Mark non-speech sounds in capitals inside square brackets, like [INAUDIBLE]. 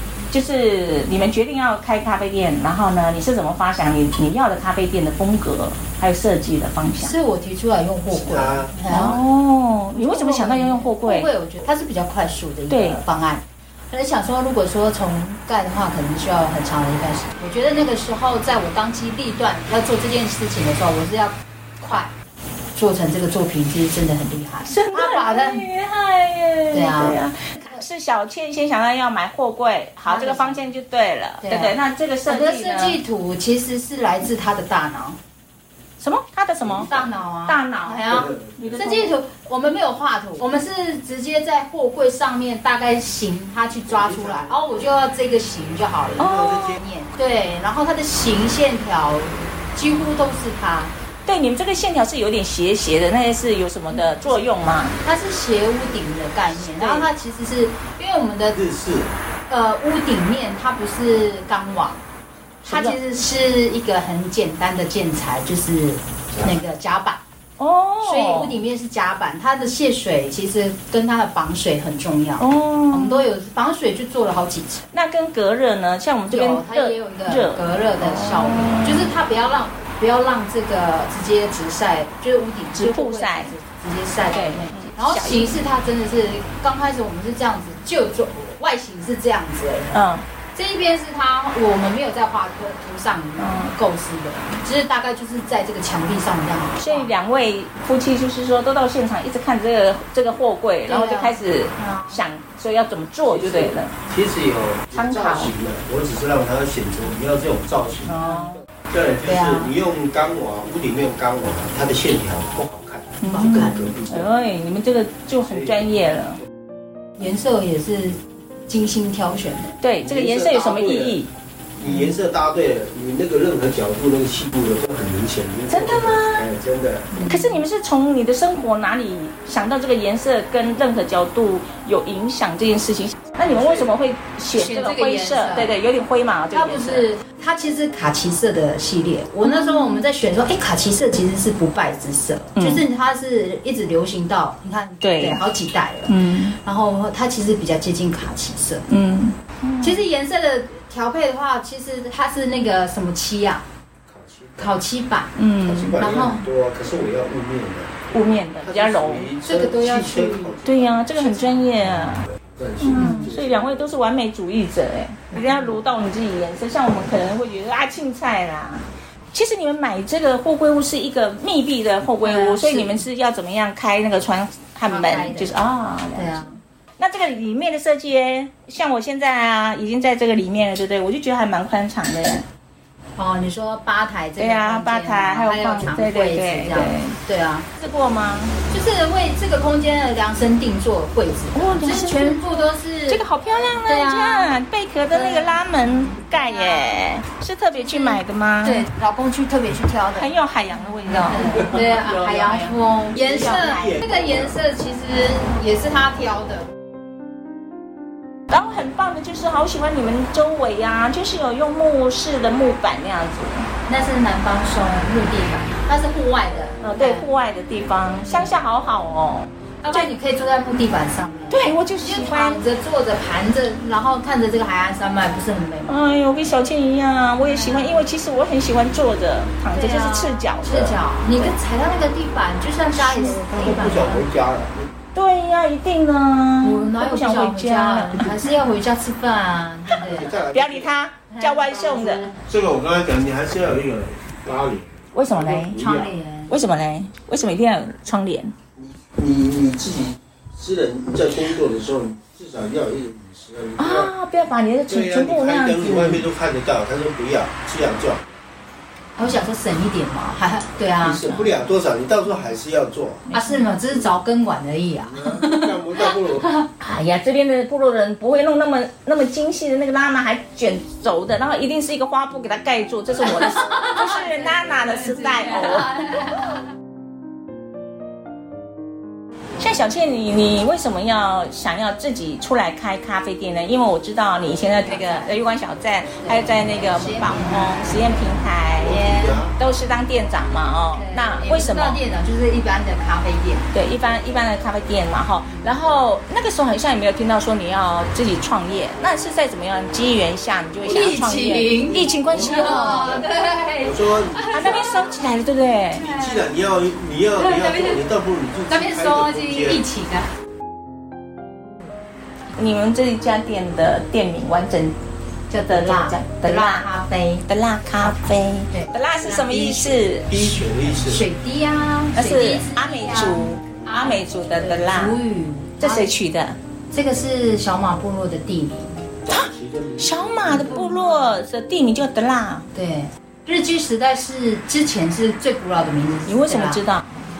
就是你们决定要开咖啡店，然后呢，你是怎么发想你你要的咖啡店的风格，还有设计的方向？是我提出来用货柜。啊后哦，你为什么想到要用货柜货？柜我觉得它是比较快速的一对个方案。可能想说，如果说从盖的话，可能需要很长的一段时间。我觉得那个时候，在我当机立断要做这件事情的时候，我是要快做成这个作品，其实真的很厉害。真的他把它很厉害耶！对啊是小倩先想到要买货柜，好，嗯这个方向就对了，对啊对不对？那这个设我的计设呢？计图其实是来自他的大脑，什么？他的什么？大脑啊，大脑哎呀，你的设计图我们没有画图，我们是直接在货柜上面大概形它去抓出来，哦，我就要这个形就好了，哦我的经验对，然后它的形线条几乎都是它，对，你们这个线条是有点斜斜的，那些是有什么的作用吗？它是斜屋顶的概念，对然后它其实是因为我们的日式呃屋顶面它不是钢网，它其实是一个很简单的建材，就是那个甲板。哦，所以屋顶面是甲板，它的泄水其实跟它的防水很重要。我们哦，都有防水去做了好几层，那跟隔热呢？像我们这边有它也有一个热隔热的效果，就是它不要让不要让这个直接直晒，就是屋顶直曝晒直接晒对对嗯。然后形式它真的是刚开始我们是这样子，就做外形是这样子而已。嗯，这一边是它，我们没有在画图图上呃嗯构思的，只是大概就是在这个墙壁上这样画。所以两位夫妻就是说都到现场一直看这个这个货柜，然后就开始啊想说要怎么做就对了。其实有参考造型的，我只是让他选择我们要这种造型。哦，对，就对是啊你用钢瓦，屋顶面用钢瓦，它的线条不好看，不好看隔壁。哎，你们这个就嗯很专业了。颜色也是精心挑选的。对，这个颜色有什么意义？你颜色搭对了，你那个任何角度那个细部的都很明显。真的吗嗯哎，真的。可是你们是从你的生活哪里想到这个颜色跟任何角度有影响这件事情？那你们为什么会选这个灰色选这个颜？色对对，有点灰嘛，这它个不颜色。是，它其实卡其色的系列。我那时候我们在选说，哎，卡其色其实是不败之色，嗯就是它是一直流行到你看，对好几代了。嗯然后它其实比较接近卡其色。嗯，其实颜色的调配的话，其实它是那个什么漆啊，烤漆板，烤漆板然后很多，可是我要雾面的，雾嗯面的比较柔。它是属于这个都要汽车去烤漆对呀、这个很专业啊。对是所以两位都是完美主义者哎，嗯一定要撸到你自己颜色。像我们可能会觉得啊，青菜啦。其实你们买这个货柜屋是一个密闭的货柜对屋，啊所以是你们是要怎么样开那个窗和窗门开？的就是啊，了对啊，那这个里面的设计耶，像我现在啊，已经在这个里面了，对不对？我就觉得还蛮宽敞的耶。哦，你说吧台这个对啊，吧空间台还有还有放长对对柜子对这样对，，对啊。试过吗？就是为这个空间的量身定做柜子，哦量就身是定全部都是这个好漂亮啊！对啊你看贝壳的那个拉门盖耶，是特别去买的吗？啊对，老公去特别去挑的，很有海洋的味道。 [LAUGHS] 对啊有海有洋有风颜色有，这个颜色其实也是他挑的，然后很棒的就是，好喜欢你们周围呀、就是有用木式的木板那样子，那是南方松木地板，那是户外的，呃，对，户外的地方，乡下好好哦。要不然你可以坐在木地板上面，对，我就你喜就欢。躺着、坐着、盘着，然后看着这个海岸山脉，不是很美吗？哎呦，跟小倩一样，我也喜欢，因为其实我很喜欢坐着、躺着，对就啊是赤脚赤的。脚，你跟踩到那个地板，就像家里都地板不一想样。回家了。对呀、一定啊。我都哪有不不想想回回家家了了？？还是要回家吃饭啊，对嗯不对？再来不要理他，叫外送的。这个我刚才讲，你还是要有一个拉力，为什么嘞？不一窗样。帘，哎为什么嘞？为什么一定要有窗帘？你你自己私人在工作的时候，你至少要有一种隐私啊。你不要啊，不要把你的全对呀、全部那你样开灯，你外面子。都看得到。他说不要，这样做啊我想说省一点嘛， [LAUGHS] 还对啊你，省不了多少，你到时候还是要做。啊是吗？只是早跟晚而已啊。 [LAUGHS] 干嗯不 [LAUGHS] 干不如哎呀，这边的部落人不会弄那么那么精细的那个拉嘛，还卷轴的，然后一定是一个花布给它盖住，这是我的， [LAUGHS] 这是娜娜的时代哦。像小倩，你你为什么要想要自己出来开咖啡店呢？因为我知道你现在那个呃月光小站，还有在那个网红实验平台，都是当店长嘛哦。那为什么？大店长就是一般的咖啡店，对，一般一般的咖啡店嘛，哈。然后那个时候好像也没有听到说你要自己创业，那是在怎么样机缘下你就会想要创业？疫情疫情关系哦，哦我对，说啊那边收起来了，对不对？你既然你要你要你要做，你倒不如你就那边说这疫情啊，你们这一家店的店名完整叫德辣德德辣辣咖啡，的辣咖啡，对的辣是什么意思？滴血的意思。水滴啊，那水滴是阿美族，啊阿美族的的辣，主语，啊这谁取的？这个是小马部落的地名，小马的部落的地名叫德辣，对。日据时代是之前是最古老的名字，你为什么知对吧道？